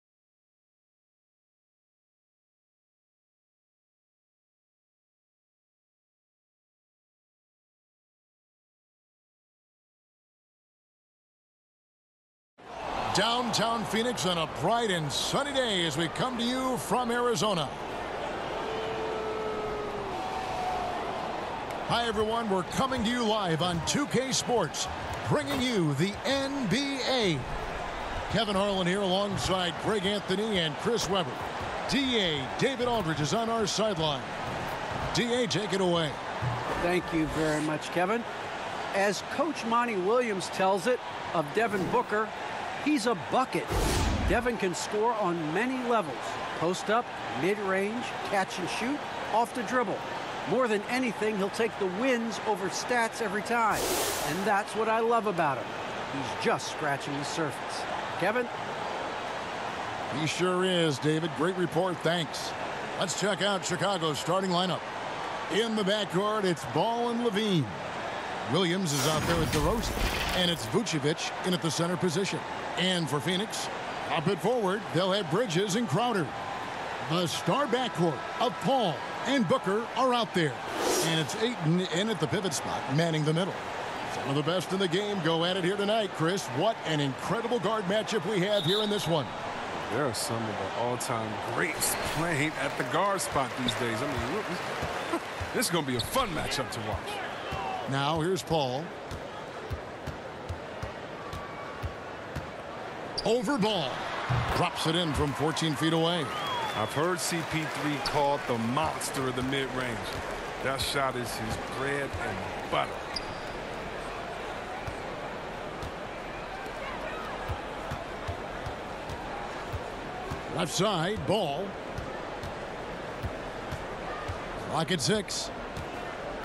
Downtown Phoenix on a bright and sunny day as we come to you from Arizona. Hi, everyone. We're coming to you live on 2K Sports, bringing you the NBA. Kevin Harlan here alongside Greg Anthony and Chris Webber. DA David Aldridge is on our sideline. DA, take it away. Thank you very much, Kevin. As Coach Monty Williams tells it of Devin Booker, he's a bucket. Devin can score on many levels. Post up, mid-range, catch and shoot, off the dribble. More than anything, he'll take the wins over stats every time. And that's what I love about him. He's just scratching the surface. Kevin? He sure is, David. Great report. Thanks. Let's check out Chicago's starting lineup. In the backcourt, it's Ball and LaVine. Williams is out there with DeRozan, and it's Vucevic in at the center position. And for Phoenix, up it forward, they'll have Bridges and Crowder. The star backcourt of Paul and Booker are out there. And it's Ayton in at the pivot spot, manning the middle. Some of the best in the game go at it here tonight, Chris. What an incredible guard matchup we have here in this one. There are some of the all-time greats playing at the guard spot these days. I mean, this is going to be a fun matchup to watch. Now here's Paul. Over ball. Drops it in from 14 feet away. I've heard CP3 called the monster of the mid-range. That shot is his bread and butter. Left side, ball. Clock at six.